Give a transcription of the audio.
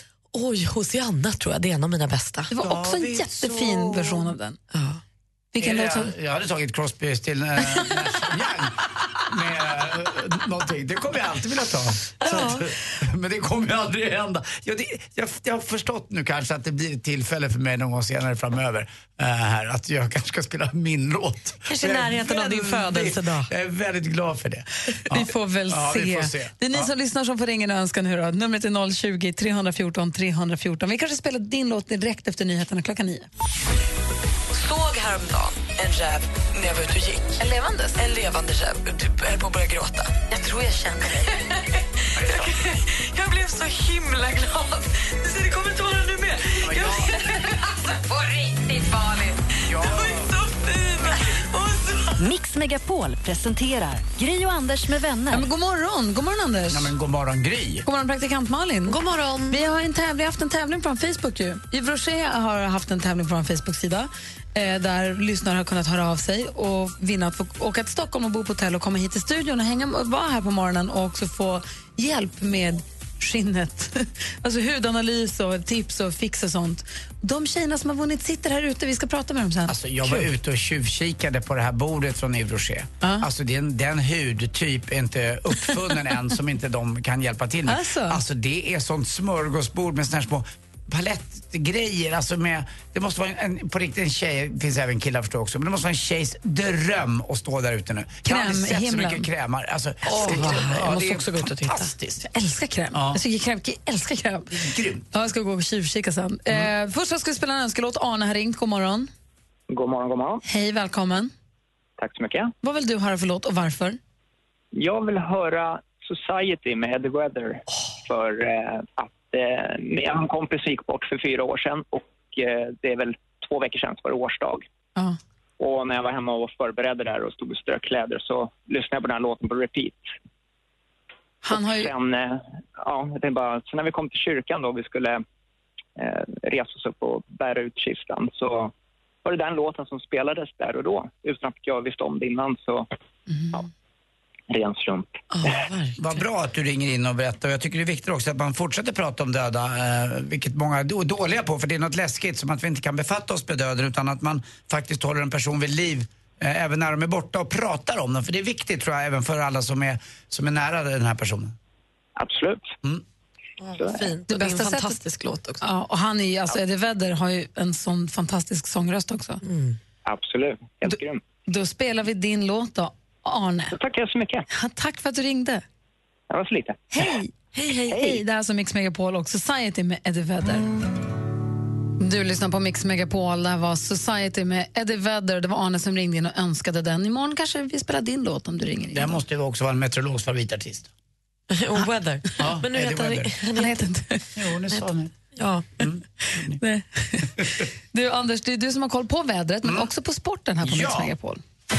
Oj, Hosianna tror jag, det är en av mina bästa. Det var också en jättefin version av den. Vilken Eh, låt har- jag, jag hade tagit Crosby till eh, Nash Young med eh, någonting. Det kommer jag alltid vilja ta. Så att, men det kommer ju aldrig hända. Jag, det, jag, jag har förstått nu kanske att det blir ett tillfälle för mig någon gång senare framöver eh, här, att jag kanske ska spela min låt. Kanske i Jag är närheten av din väldigt- födelsedag. Jag är väldigt glad för det. Vi får väl ja, se. Vi får se. Det är ni som lyssnar som får ringa en önskan. Hurra. Numret är 020-314 314. Vi kanske spelar din låt direkt efter nyheterna klockan nio. Såg häromdagen en räv när jag var ute och gick. En levandes? En levande räv. Typ höll på att börja gråta. Jag tror jag känner dig. jag blev så himla glad. Så det kommer inte vara nu mer. Jag... alltså, på riktigt, Malin. Ja. Mix Megapol presenterar Gri och Anders med vänner. Ja, men god morgon, god morgon Anders. Ja, men god morgon Gry. God morgon praktikant Malin. God morgon. Vi har en tävling, vi har haft en tävling på vår Facebook ju. Yves Rocher har haft en tävling på vår Facebook-sida eh, där lyssnare har kunnat höra av sig och vinna att få åka till Stockholm och bo på hotell och komma hit till studion och hänga, vara här på morgonen och också få hjälp med skinnet. alltså hudanalys och tips och fix och sånt. De tjejerna som har vunnit sitter här ute, vi ska prata med dem sen. Alltså, jag var ute och tjuvkikade på det här bordet från Yves Rocher. Ja. Alltså den, den hudtyp är inte uppfunnen än som inte de kan hjälpa till med. Alltså. det är sånt smörgåsbord med såna här små palettgrejer. Alltså med, det måste vara en, en, på riktigt en tjej, det finns även killar förstår jag också, men det måste vara en tjejs dröm att stå där ute nu. Jag har aldrig sett så Krämhimlen. mycket krämar. Alltså, Åh, vad härligt. Jag måste också gå ut och titta. Jag älskar kräm. Alltså, Jag tycker kräm, jag älskar kräm. Grymt. Ja, jag ska gå och tjuvkika sen. Eh, först så ska vi spela en önskelåt. Arne har ringt. God morgon. God morgon, god morgon. Hej, välkommen. Tack så mycket. Vad vill du höra för låt och varför? Jag vill höra Society med Eddie Weather. För eh, att eh, min kompis gick bort för fyra år sedan och eh, det är väl två veckor sedan var det årsdag. Ja. Och när jag var hemma och förberedde där och stod och strök kläder så lyssnade jag på den här låten på repeat. Han har ju... Sen, eh, ja, jag tänkte bara, sen när vi kom till kyrkan då vi skulle eh, resa oss upp och bära ut kistan så var det den låten som spelades där och då utan att jag visste om det innan så Mm. ren slump. Vad bra att du ringer in och berättar. Och Jag tycker det är viktigt också att man fortsätter prata om döda, eh, vilket många är då- dåliga på, för det är något läskigt som att vi inte kan befatta oss med döden utan att man faktiskt håller en person vid liv eh, även när de är borta och pratar om dem. För det är viktigt tror jag även för alla som är, som är nära den här personen. Absolut. Mm. Fint. Det Och det är en bästa sättet- fantastisk låt också. Ja, och han är ju, alltså Eddie Vedder har ju en sån fantastisk sångröst också. Mm. Absolut, helt grym. Då spelar vi din låt då, Arne. Tackar så mycket. Ja, tack för att du ringde. Det var så lite. Hej! Hej, hej, hej. Det här är alltså Mix Megapol och Society med Eddie Vedder. Du lyssnar på Mix Megapol. Det här var Society med Eddie Vedder. Det var Arne som ringde in och önskade den. Imorgon kanske vi spelar din låt om du ringer in. Det här måste ju också vara en meteorologs favoritartist. Och Weather. Ja, Men nu Eddie heter han, Weather. han heter inte... Jo, ni sa Mm. ni. Ja. Nej. Du, Anders, det är du som har koll på vädret, Mm. men också på sporten här på Mix Megapol.